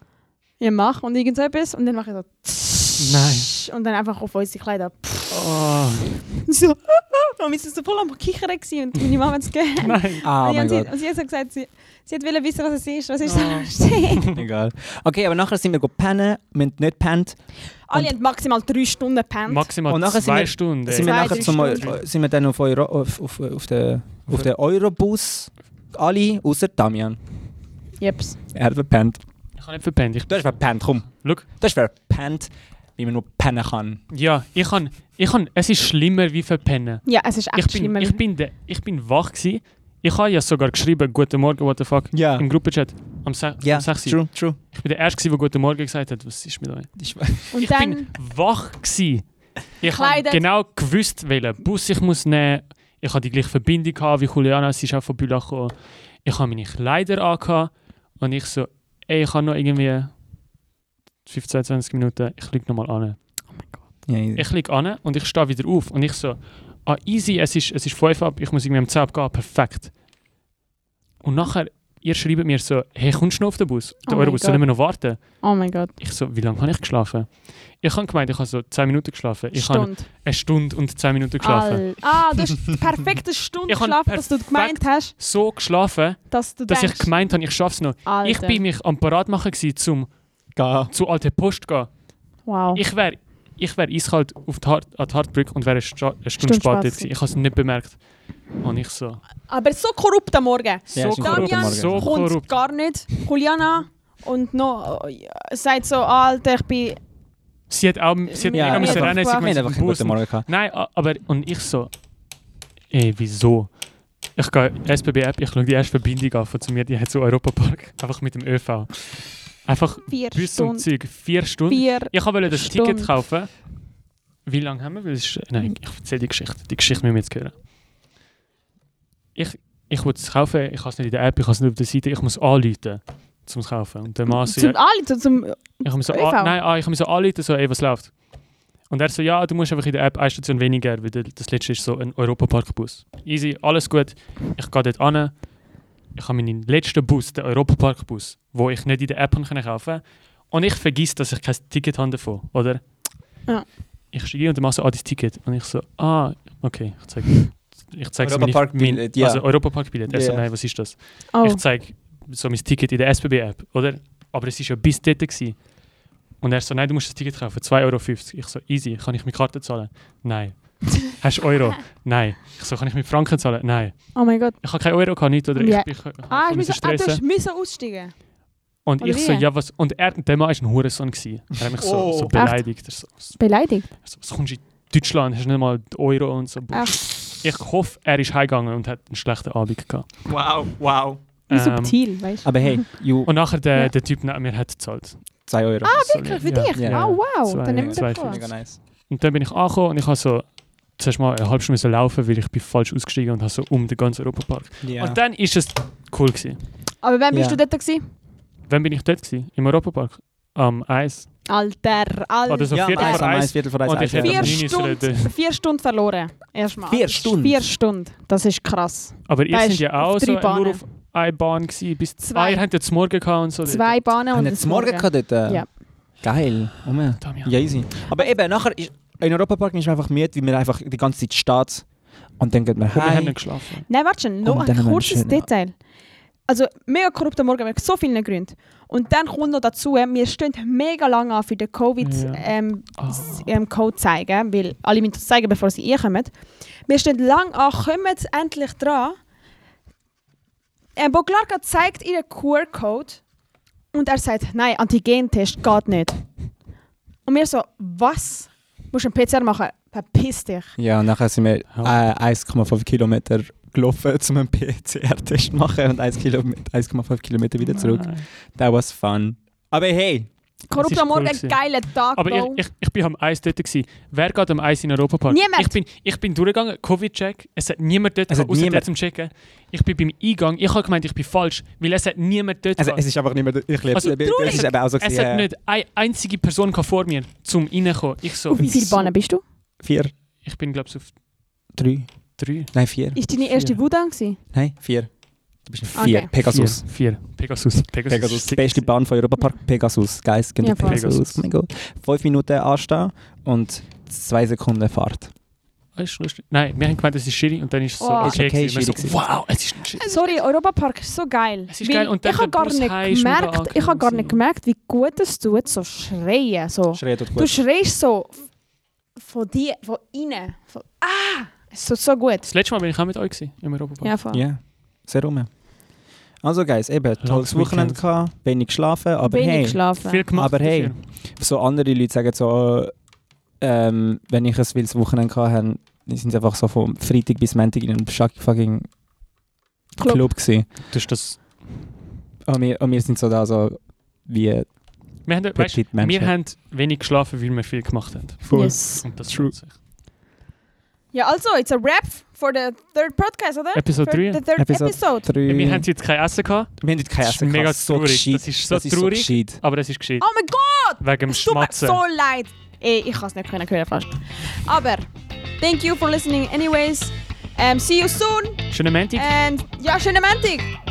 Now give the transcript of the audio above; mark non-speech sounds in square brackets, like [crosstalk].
ich mach und irgend so etwas. Und dann mache ich so, Nein. und dann einfach auf unsere Kleider. [laughs] Oh, Und sie so, [laughs] und wir sind so voll am Kichern gewesen. und meine Mama hat es gegeben. nein. [laughs] Ah, und, mein ich- Gott. und sie hat so gesagt, sie, sie hat wollen wissen, was es ist, was ist Ah. da lustig. [laughs] Egal. Okay, aber nachher sind wir gepennen, wir haben nicht gepennt. [laughs] Alle Und- haben maximal drei Stunden gepennt. Maximal Und nachher sind zwei wir- Stunden. Sind wir, Zwei, nachher drei zum, Stunden. sind wir dann auf, Euro, auf, auf, auf den auf den Eurobus, alle außer Damian. Jeps. Er hat verpennt. Ich habe nicht verpennt. Ich, Du hast verpennt, komm. Schau. Du hast verpennt, wie man nur pennen kann. ja, ich kann, ich kann, es ist schlimmer wie verpennen. Ja, es ist echt Ich bin, schlimmer. ich, bin de, ich bin wach gewesen. Ich habe ja sogar geschrieben, guten Morgen, what the fuck, Ja. im Gruppenchat am, Se Ja, am 6. true, true. Ich bin der Erste, gewesen, der guten Morgen gesagt hat. Was ist mit euch? Ich, und ich dann, bin wach gewesen. Ich habe Gekleidet. genau gewusst, welchen Bus ich muss nehmen muss. Ich habe die gleiche Verbindung gehabt wie Juliana, sie ist auch von Bülach gekommen. Ich habe meine Kleider angehabt und ich so, ey, ich habe noch irgendwie 15, 20 Minuten, ich liege nochmal an. ja, easy. Ich liege an und ich stehe wieder auf und ich so, ah, easy, es ist, es ist 5 ab, ich muss irgendwie um 10 ab gehen, perfekt. Und nachher, ihr schreibt mir so, hey, kommst du noch auf den Bus? Oh Der mein Eurobus, sollen wir noch warten? oh mein Gott, Ich so, wie lange habe ich geschlafen? Ich habe gemeint, ich habe so 10 Minuten geschlafen. Ich habe Stunde. eine Stunde und 10 Minuten geschlafen. All- Ah, du [laughs] hast die perfekte Stunde Ich hab geschlafen, dass du perfekt- gemeint hast, So geschlafen, dass du dass ich denkst, gemeint habe, ich schaffe es noch. Alter. Ich bin mich am Parat machen, gewesen, zum Ga. zu alte Post zu gehen. Wow. Ich wäre ich wär eiskalt auf die Hart, an die Hartbrücke und wäre eine, Sta- eine Stunde Stunde spät dort spät gewesen. Ich habe es nicht bemerkt. Und ich so, Aber so korrupt am Morgen. Ja, so ist ein korrupter korrupt, Damian so Kommt korrupt. gar nicht. Juliana und noch äh, ja, sagt so, Alter, ich bin... Sie hat auch sie hat Ja, mega ich müssen hab rennen, sie einfach- Wir hat haben einfach gemeint, sie einen muss guten im Bus. Morgen gehabt. Nein, a- aber und ich so, ey, wieso? Ich gehe SBB-App, ich schaue die erste Verbindung an von zu mir, die hat so Europapark, einfach mit dem ÖV. Einfach Vier bis zum Stunden. Zug, vier Stunden. Vier. Ich wollte das Stunden. Ticket kaufen. Wie lange haben wir? Weil es ist, nein, ich erzähle die Geschichte. Die Geschichte müssen wir jetzt hören. Ich, ich wollte es kaufen, ich habe es nicht in der App, ich habe es nicht auf der Seite, ich muss anrufen, um es zu kaufen. Und der Mann so, ja, Zum Ali, zu- zum... ich habe so, ÖV? ah, nein, ah, ich habe so anrufen, so, ey, was läuft? Und er so, ja, du musst einfach in der App eine Station weniger, weil der- das letzte ist so ein Europaparkbus. Easy, alles gut. Ich gehe dort an. Ich habe meinen letzten Bus, den Europaparkbus, wo ich nicht in der App habe können kaufen Und ich vergesse, dass ich kein Ticket habe davon, oder? Ja. Ich steige und mache so, ah, das Ticket. Und ich so, ah, okay, ich zeige ich zeig's meine- Europaparkbillett, ja. Also Europaparkbillett. Er so, Ja. nein, was ist das? Oh, Ich zeige so mein Ticket in der SBB-App, oder? Aber es war ja bis dort. Gewesen. Und er so, nein, du musst das Ticket kaufen, 2,50 Euro. Ich so, easy, kann ich mit Karte zahlen? [laughs] Nein. Hast du Euro? nein. Ich so, kann ich mit Franken zahlen? Nein. oh mein Gott. Ich habe keinen Euro, kann nicht, oder Ja. ich, ich, ich, ich Ah, ich musste muss, ah, du hast stressen. müssen aussteigen. Und Oder ich so, wie? ja, was? Und er, der Mann war ein Hurensohn. gewesen. Er hat mich so, Oh. so Echt? beleidigt. Er so, so, Beleidigt? was kommst du in Deutschland, hast nicht mal Euro und so. Ach, Ich hoffe, er ist heimgegangen und hat einen schlechten Abend gehabt. Wow, wow. wie Ähm, subtil, weißt du. Aber hey, you, Und nachher der, Ja. der Typ neben mir hat gezahlt. 2 Euro. Ah, Wirklich, für Ja. dich? Ja. Oh, wow. Zwei- Dann nehmen zwei wir Das ist mega das nice. Und dann bin ich angekommen und ich habe so zuerst mal eine halbe Stunde müssen laufen, weil ich bin falsch ausgestiegen und habe so um den ganzen Europapark. Ja. Und dann ist es cool gewesen. Aber wann bist du Ja. dort gewesen? Wann bin ich dort gewesen? Im Europapark? Am Eis. Alter, Oder Alter. so Viertel am vor am Eis. ah, Viertel vor Und ich Eis. hätte Vier am Ninis Stunden, reden. vier Stunden verloren. Erstmal. Vier Stunden? Vier Stunden. Das ist krass. Aber ihr Da seid ist ja auch auf so drei Bahnen. nur auf eine Bahn gewesen, bis Zwei. Ah, ihr habt jetzt morgen gehabt und so. Zwei Bahnen und Haben ein Also, jetzt morgen gehabt dort? äh? Ja. Geil. Oh man. Damian. Ja, easy. Aber eben, nachher ist, in Europapark ist man einfach müde, weil man einfach die ganze Zeit steht. Und dann geht man Und wir haben heim. nicht geschlafen. Nein, warte schon, noch Und ein dann haben wir einen kurzes schönen- Detail. Also, mega korrupter Morgen wegen so vielen Gründen. Und dann kommt noch dazu, äh, wir stehen mega lange an für den Ja. Covid-Code ähm, Ah. s- ähm, Code zeigen, weil alle müssen das zeigen, bevor sie reinkommen. Wir stehen lange an, kommen endlich dran. Ähm, Boglarka zeigt ihren QR-Code und er sagt, nein, Antigentest geht nicht. Und wir so, was? Musst du einen PCR machen? Verpiss dich. Ja, und nachher sind wir äh, Ja. 1,5 Kilometer gelaufen, [laughs] um einen PCR-Test zu machen und 1 Kilome- 1,5 Kilometer wieder zurück. Nein. That was fun. Aber hey, Korrupt ist am cool Morgen, gewesen. geiler Tag, Aber ich, Bro. ich, ich bin am Eis dort. Gewesen. Wer geht am Eis in den Europapark? Niemand. Ich bin, ich bin durchgegangen, Covid-Check. Es hat niemand dort, Es hat gehabt, außer niemand. dort zum Checken. Ich bin beim Eingang. Ich habe gemeint, ich bin falsch, weil es hat niemand dort. Also, gehabt. es ist einfach nicht mehr. Ich liebe Also, es. ist eben auch so es gewesen, hat äh, nicht eine einzige Person gehabt vor mir, zum reinkommen. Ich so, Auf wie viele Bahnen bist du? Vier, ich bin glaube ich auf drei, drei. nein, vier. Ist deine erste Vier. Wudan gewesen? Nein, vier. Du bist ein Okay. Vier. Pegasus. Vier. vier. Pegasus. Pegasus. Pegasus. Die Sick. beste Bahn von Europapark. Pegasus. Guys, geht Ja, voll. Pegasus. Pegasus. Oh mein Gott. Fünf Minuten anstehen und zwei Sekunden Fahrt. Ah, ist lustig. Nein, wir haben gemeint, es ist shitty und dann ist es so, Oh. Ist okay, okay, gewesen. Wir shitty so, gewesen. Wow, es ist nicht shitty. Sorry, Europapark ist so geil. Es ist Weil geil und dann ich habe der gar Bus nicht heim ist mega gemerkt, ich habe gar angenehm. nicht gemerkt, wie gut es tut, so schreien. So. Schreit dort Du schreist so f- von dir, von innen. Von, ah, es tut so gut. Das letzte Mal bin ich auch mit euch gewesen, im Europapark. Ja, voll. Ja, sehr rum. Also, Guys, eben, tolles Wochenende Weekend. gehabt, wenig geschlafen, aber Wenig hey. geschlafen. Viel gemacht. Aber hey. dafür. so andere Leute sagen so, oh, ähm, wenn ich ein wildes Wochenende hatte, haben- sind sie einfach so vom Freitag bis Montag in einem fucking- fucking Club, Club. gewesen. Das ist das. Und wir, und wir sind so da so wie Wir haben, weißt, Petit Menschen. wir haben wenig geschlafen, weil wir viel gemacht haben. Yes. Und das True. lohnt sich. Ja, also, it's a wrap for the third podcast, oder? Episode For 3. the third Episode episode. drei... Wir haben jetzt kein Essen gehabt, wir haben heute kein Das ist Essen mega gehabt. so traurig. gescheit. Das ist so Das traurig. ist so gescheit. aber es ist gescheit. Oh mein Gott, Wegen dem es tut mir Schmatzen. so leid. Ey, ich kann es nicht können hören fast. Aber, thank you for listening anyways. Um, see you soon. Schönen Montag. And ja, schönen Montag.